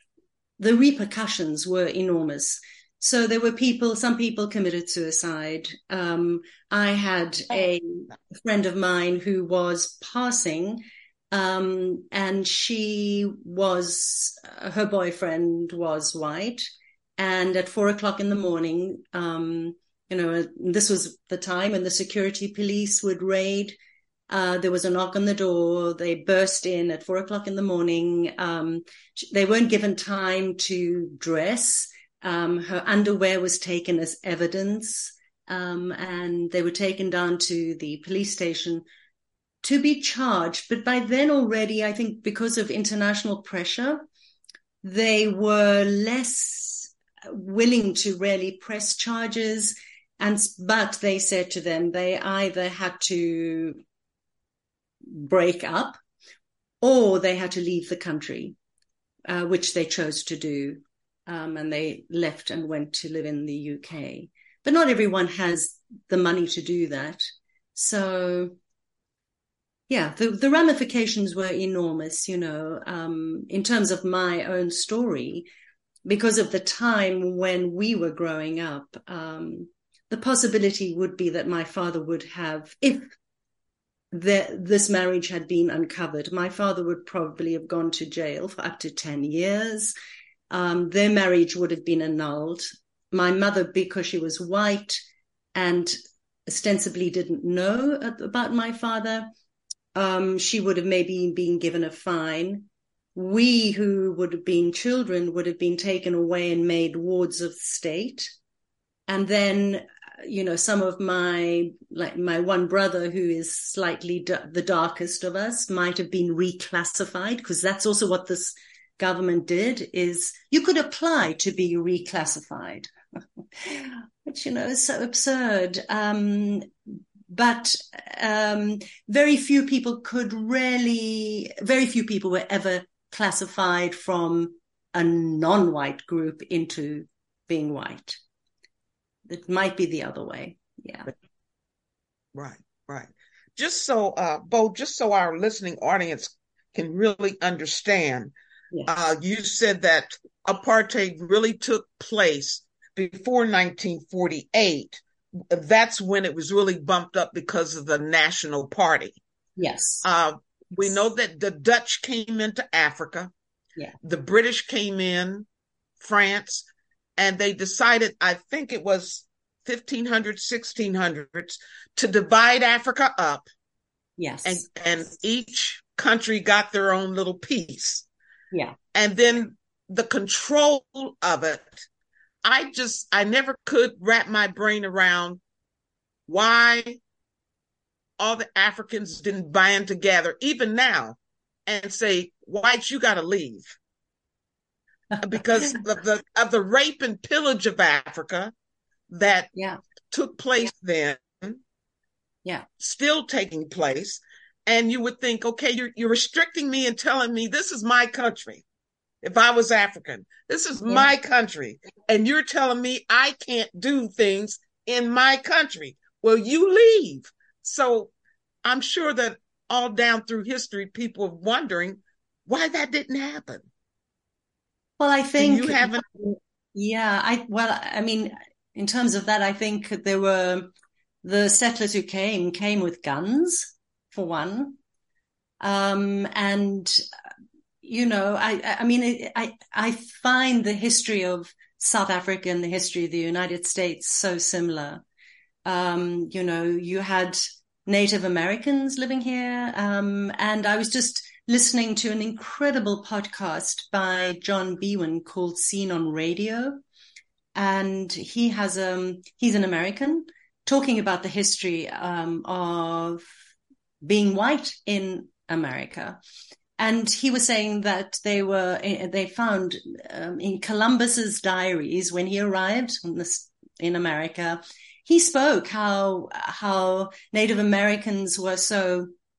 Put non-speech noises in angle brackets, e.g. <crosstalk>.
the repercussions were enormous. So there were people, some people committed suicide. Um, I had a friend of mine who was passing um, and she was, uh, her boyfriend was white. And at four o'clock in the morning, um, you know, this was the time when the security police would raid Uh, there was a knock on the door. They burst in at four o'clock in the morning. Um, they weren't given time to dress. Um, her underwear was taken as evidence, um, and they were taken down to the police station to be charged. But by then already, I think because of international pressure, they were less willing to really press charges. And, but they said to them, they either had to break up or they had to leave the country, uh, which they chose to do. Um, and they left and went to live in the UK. But not everyone has the money to do that. So yeah, the, the ramifications were enormous, you know, um, in terms of my own story, because of the time when we were growing up. Um, the possibility would be that my father would have, if the, this marriage had been uncovered, my father would probably have gone to jail for up to 10 years. Um, their marriage would have been annulled. My mother, because she was white and ostensibly didn't know about my father, um, she would have maybe been given a fine. We who would have been children would have been taken away and made wards of the state. And then, you know, some of my, like my one brother who is slightly d- the darkest of us might have been reclassified because that's also what this government did is you could apply to be reclassified, <laughs> which, you know, is so absurd. Um, but um, very few people could really, very few people were ever classified from a non-white group into being white. It might be the other way. Yeah. Right, right. Just so, uh, Bo, just so our listening audience can really understand, yes. uh, you said that apartheid really took place before 1948 that's when it was really bumped up because of the National Party. Yes. Uh, we know that the Dutch came into Africa. Yeah. The British came in, France, and they decided, I think it was 1500s, 1600s, to divide Africa up. Yes. And, and each country got their own little piece. Yeah. And then the control of it I just, I never could wrap my brain around why all the Africans didn't band together, even now, and say, whites, you got to leave. Because <laughs> of the, of the rape and pillage of Africa that yeah. took place then. Yeah. Still taking place. And you would think, okay, you're, you're restricting me and telling me this is my country if I was African. This is yeah. my country. And you're telling me I can't do things in my country. Well, you leave. So I'm sure that all down through history, people are wondering why that didn't happen. Well, I think you haven't. Yeah, I well, I mean, in terms of that, I think there were the settlers who came came with guns for one, um, and you know, I, I mean, I, I find the history of South Africa and the history of the United States so similar. Um, you know, you had Native Americans living here. Um, and I was just listening to an incredible podcast by John Biewen called Scene on Radio. And he has, um, he's an American talking about the history, um, of being white in America and he was saying that they were they found um, in Columbus's diaries when he arrived this, in America, he spoke how how Native Americans were so